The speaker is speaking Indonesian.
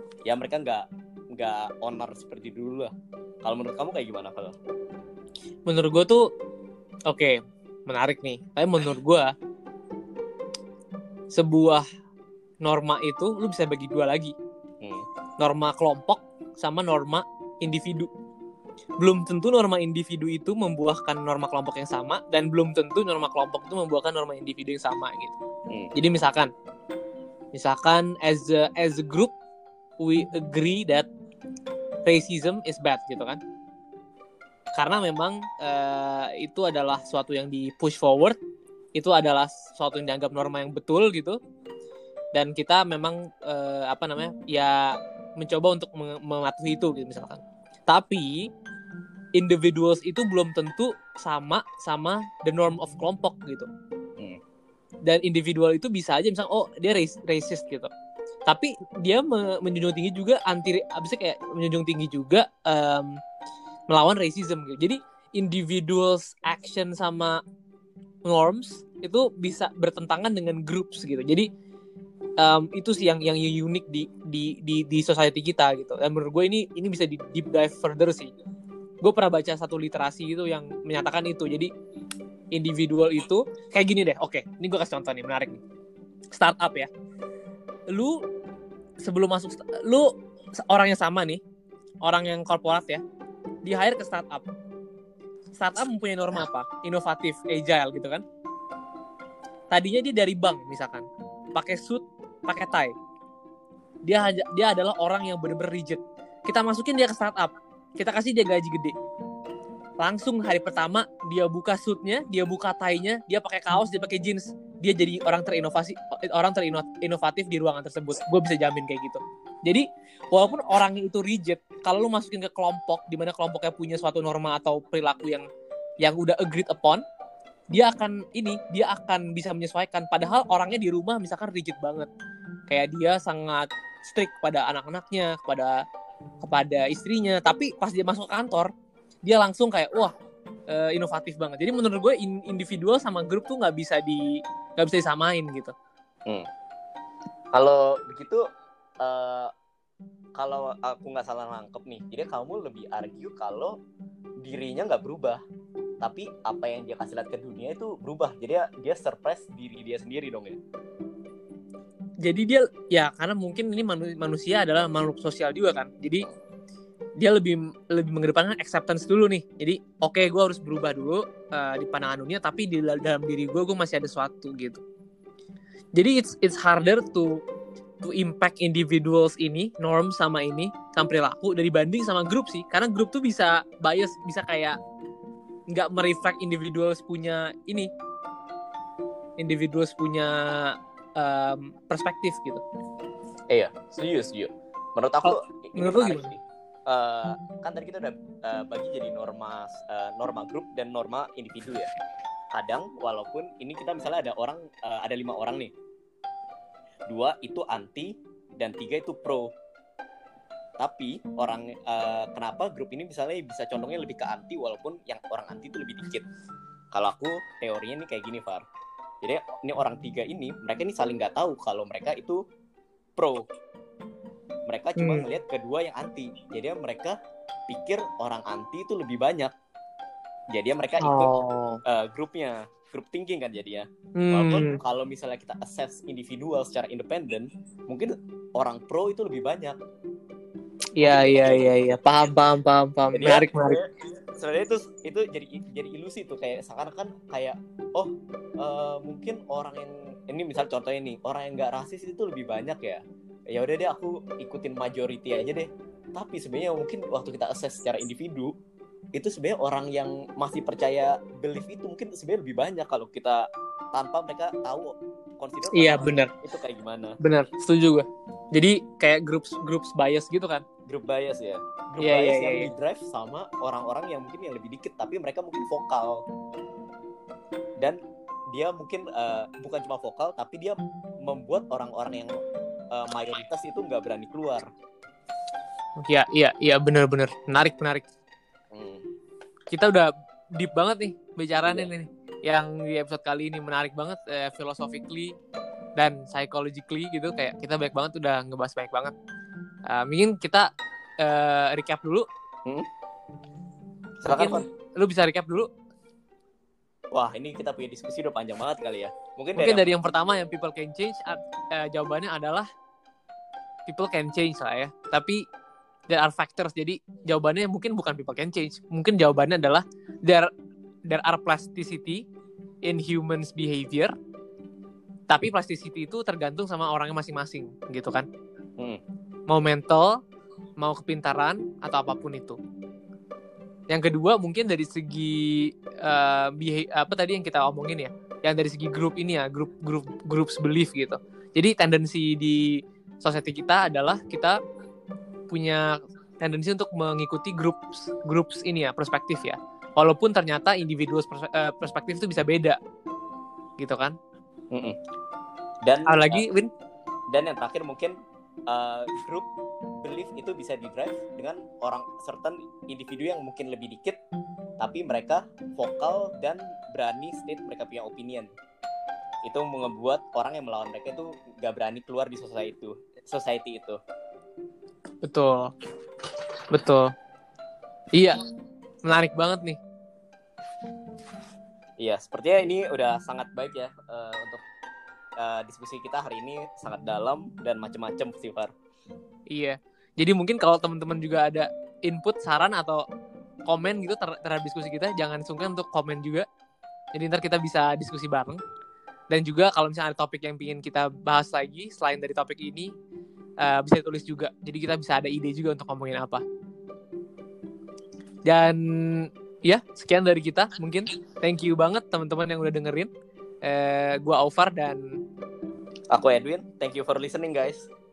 ya mereka nggak nggak owner seperti dulu lah. Kalau menurut kamu kayak gimana kalau menurut gue tuh oke okay, menarik nih tapi menurut gue sebuah norma itu lu bisa bagi dua lagi hmm. norma kelompok sama norma individu belum tentu norma individu itu membuahkan norma kelompok yang sama dan belum tentu norma kelompok itu membuahkan norma individu yang sama gitu. Hmm. Jadi misalkan misalkan as a as a group we agree that racism is bad gitu kan karena memang uh, itu adalah suatu yang di push forward. Itu adalah suatu yang dianggap norma yang betul gitu. Dan kita memang uh, apa namanya ya mencoba untuk mematuhi itu gitu misalkan. Tapi individuals itu belum tentu sama sama the norm of kelompok gitu. Hmm. dan individual itu bisa aja misalnya oh dia racist gitu. Tapi dia me menjunjung tinggi juga anti abisnya kayak menjunjung tinggi juga um, melawan racism gitu. Jadi individuals action sama norms itu bisa bertentangan dengan groups gitu. Jadi um, itu sih yang yang unik di di di di society kita gitu. Dan menurut gue ini ini bisa di deep dive further sih. Gue pernah baca satu literasi itu yang menyatakan itu. Jadi individual itu kayak gini deh. Oke ini gue kasih contoh nih menarik nih. Startup ya. Lu sebelum masuk lu orang yang sama nih orang yang korporat ya di hire ke startup. Startup mempunyai norma apa? Inovatif agile gitu kan? Tadinya dia dari bank misalkan pakai suit pakai tie. Dia dia adalah orang yang benar-benar rigid. Kita masukin dia ke startup kita kasih dia gaji gede. Langsung hari pertama dia buka suitnya dia buka tie-nya dia pakai kaos dia pakai jeans. Dia jadi orang terinovasi orang terinovatif di ruangan tersebut. Gue bisa jamin kayak gitu. Jadi walaupun orangnya itu rigid kalau lu masukin ke kelompok di mana kelompoknya punya suatu norma atau perilaku yang yang udah agreed upon dia akan ini dia akan bisa menyesuaikan. Padahal orangnya di rumah misalkan rigid banget. Kayak dia sangat strict pada anak-anaknya kepada kepada istrinya. Tapi pas dia masuk kantor dia langsung kayak wah uh, inovatif banget. Jadi menurut gue in, individual sama grup tuh nggak bisa di nggak bisa disamain gitu. Hmm. kalau begitu uh, kalau aku nggak salah nangkep nih jadi kamu lebih argue kalau dirinya nggak berubah. Tapi apa yang dia kasih lihat ke dunia itu berubah. Jadi dia, dia surprise diri dia sendiri dong ya. Jadi dia ya karena mungkin ini manusia adalah makhluk sosial juga kan. Jadi dia lebih lebih mengedepankan acceptance dulu nih. Jadi oke okay, gue harus berubah dulu uh, di pandangan dunia tapi di dalam diri gue gue masih ada sesuatu gitu. Jadi it's it's harder to to impact individuals ini norm sama ini sama perilaku dari banding sama grup sih. Karena grup tuh bisa bias bisa kayak nggak mereflect individuals punya ini. Individuals punya um, perspektif gitu. Iya setuju setuju menurut aku oh, menurut lu gimana? uh, kan tadi kita udah uh, bagi jadi norma uh, norma grup dan norma individu ya. Kadang walaupun ini kita misalnya ada orang uh, ada lima orang nih dua itu anti dan tiga itu pro. Tapi orang uh, kenapa grup ini misalnya bisa condongnya lebih ke anti walaupun yang orang anti itu lebih dikit? Kalau aku teorinya nih kayak gini Far. Jadi ini orang tiga ini mereka ini saling nggak tahu kalau mereka itu pro. Mereka cuma Hmm. ngelihat kedua yang anti. Jadi mereka pikir orang anti itu lebih banyak. Jadi mereka ikut Oh. uh, grupnya grup thinking kan jadinya Walaupun Hmm. kalau misalnya kita assess individual secara independen, mungkin orang pro itu lebih banyak. Iya iya iya iya paham paham paham paham Jadi menarik menarik. sebenarnya- itu itu jadi jadi ilusi tuh kayak sekarang kan kayak oh eh, mungkin orang yang ini misal contohnya nih orang yang nggak rasis itu lebih banyak ya. Ya udah deh aku ikutin majority aja deh. Tapi sebenarnya mungkin waktu kita assess secara individu itu sebenarnya orang yang masih percaya belief itu mungkin sebenarnya lebih banyak kalau kita tanpa mereka tahu consider Iya benar itu kayak gimana. benar setuju gue. Jadi kayak groups groups bias gitu kan. grup bias ya grup Iya, bias iya, yang iya, di drive sama orang-orang yang mungkin yang lebih dikit tapi mereka mungkin vokal dan dia mungkin eh, bukan cuma vokal tapi dia membuat orang-orang yang eh, mayoritas itu nggak berani keluar Iya iya iya benar benar menarik menarik. Hmm. Kita udah deep banget nih bicaranya Iya. nih. Yang di episode kali ini menarik banget eh, philosophically dan psychologically gitu kayak kita banyak banget udah ngebahas banyak banget. Eh, mungkin kita eh, recap dulu. silakan Mungkin lu bisa recap dulu. wah ini kita punya diskusi udah panjang banget kali ya mungkin, Mungkin dari, dari yang pertama yang people can change eh, jawabannya adalah people can change lah ya. Tapi there are factors. Jadi jawabannya mungkin bukan people can change. Mungkin jawabannya adalah there there are plasticity in humans behavior. Tapi plasticity itu tergantung sama orangnya masing-masing gitu kan. Hmm. Mau mental, mau kepintaran atau apa pun itu. Yang kedua mungkin dari segi beha- apa tadi yang kita omongin ya, yang dari segi grup ini ya, grup grup groups belief gitu. Jadi tendensi di society kita adalah kita punya tendensi untuk mengikuti groups groups ini ya, perspektif ya. Walaupun ternyata individual perspe- eh, perspektif itu bisa beda. Gitu kan? Mm-mm. dan Ada lagi Win? dan yang terakhir mungkin uh, grup belief itu bisa di drive dengan orang certain individu yang mungkin lebih dikit tapi mereka vokal dan berani state mereka punya opinion itu membuat orang yang melawan mereka itu gak berani keluar di society itu society itu Betul. Betul. Iya. Menarik banget nih. iya sepertinya ini udah sangat baik ya uh, untuk uh, diskusi kita hari ini sangat dalam dan macam-macam sih Far Iya. Jadi mungkin kalau teman-teman juga ada input, saran atau komen gitu ter- terhadap diskusi kita, jangan sungkan untuk komen juga. Jadi ntar kita bisa diskusi bareng. Dan juga kalau misalnya ada topik yang ingin kita bahas lagi selain dari topik ini, Eh, bisa ditulis juga. Jadi kita bisa ada ide juga untuk ngomongin apa. Dan ya sekian dari kita mungkin. Thank you banget teman-teman yang udah dengerin. Uh, gua Alvar dan aku Edwin. Thank you for listening guys.